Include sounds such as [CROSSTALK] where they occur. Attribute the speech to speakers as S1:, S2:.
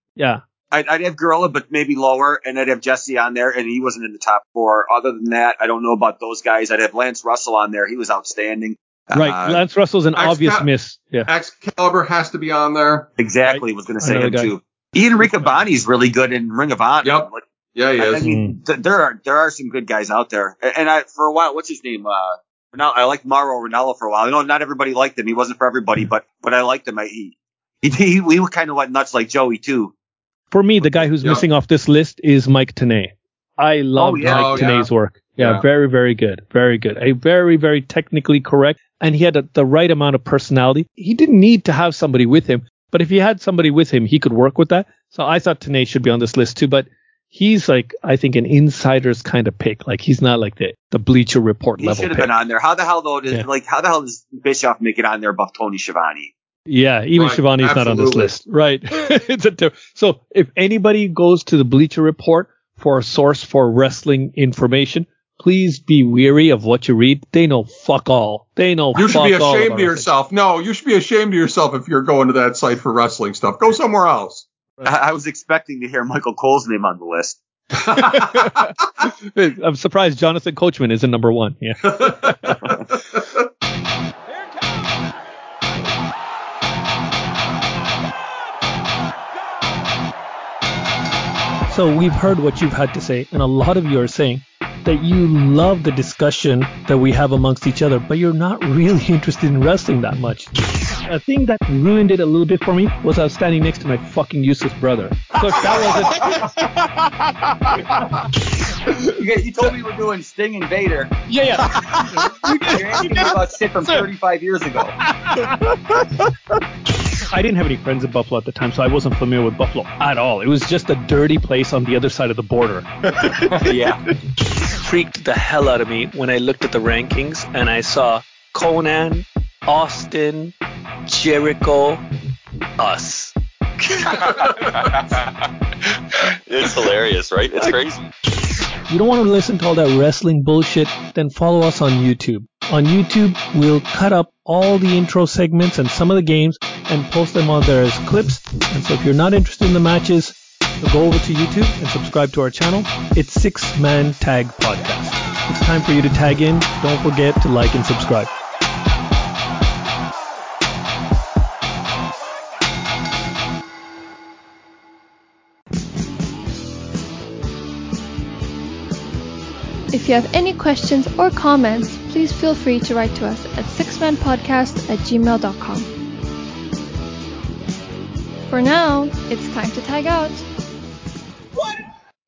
S1: yeah.
S2: I'd, I'd have Gorilla, but maybe lower, and I'd have Jesse on there, and he wasn't in the top four. Other than that, I don't know about those guys. I'd have Lance Russell on there. He was outstanding.
S1: Right.
S2: Uh,
S1: Lance Russell's an
S3: X
S1: obvious miss. Yeah.
S3: Excalibur has to be on there.
S2: exactly. Was going to say
S1: Another
S2: him
S1: guy.
S2: too. Ian Riccaboni's really good in Ring of Honor.
S3: Yep.
S2: Like,
S3: Yeah, he
S2: I, I
S3: is.
S2: mean, th- there are there are some good guys out there. And, and I for a while, what's his name? Uh, Ranallo, I liked Mauro Ranallo for a while. I know not everybody liked him. He wasn't for everybody, but but I liked him. I, he he he, he kind of went nuts like Joey too.
S1: For me, the guy who's
S3: Yeah.
S1: missing off this list is Mike Tenay. I oh, love
S2: Oh, yeah.
S1: Mike
S3: Oh, yeah.
S1: Work. Yeah,
S3: Yeah.
S1: very, very good. Very good. A very, very technically correct. And he had a, the right amount of personality. He didn't need to have somebody with him, but if he had somebody with him, he could work with that. So I thought Tenay should be on this list too, but he's like, I think an insider's kind of pick. Like he's not like the, the Bleacher Report
S2: He
S1: level
S2: should have
S1: pick.
S2: been on there. How the hell though? Did,
S1: Yeah.
S2: Like how the hell does Bischoff make it on there above Tony Schiavone?
S1: Yeah, even right, Schiavone's not on this list. Right. [LAUGHS] it's a ter- so if anybody goes to the Bleacher Report for a source for wrestling information, please be weary of what you read. They know fuck all. They know.
S3: You should be ashamed
S1: of
S3: yourself. No, you should be ashamed of yourself if you're going to that site for wrestling stuff. Go somewhere else.
S2: I, I was expecting to hear Michael Cole's name on the list. [LAUGHS]
S1: I'm surprised Jonathan Coachman isn't number one. Yeah. [LAUGHS] so we've heard what you've had to say, and a lot of you are saying that you love the discussion that we have amongst each other, but you're not really [LAUGHS] interested in wrestling that much. A thing that ruined it a little bit for me was I was standing next to my fucking useless brother. So
S2: that wasn't. you, guys, you told me we are doing Sting and Vader.
S1: Yeah, yeah. [LAUGHS]
S2: You're asking me about shit from 35 years ago. [LAUGHS]
S1: I didn't have any friends in Buffalo at the time, so I wasn't familiar with Buffalo at all. It was just a dirty place on the other side of the border. [LAUGHS]
S2: yeah.
S1: Freaked the hell out of me when I looked at the rankings and I saw Conan, Austin, Jericho, us. [LAUGHS]
S2: it's hilarious, right? It's crazy.
S1: You don't want to listen to all that wrestling bullshit? Then follow us on YouTube. On YouTube, we'll cut up all the intro segments and some of the games and post them on there as clips. And so if you're not interested in the matches, go over to YouTube and subscribe to our channel. It's Six Man Tag Podcast. It's time for you to tag in. Don't forget to like and subscribe.
S4: If you have any questions or comments, please feel free to write to us at sixmanpodcast at gmail.com. For now, it's time to tag out.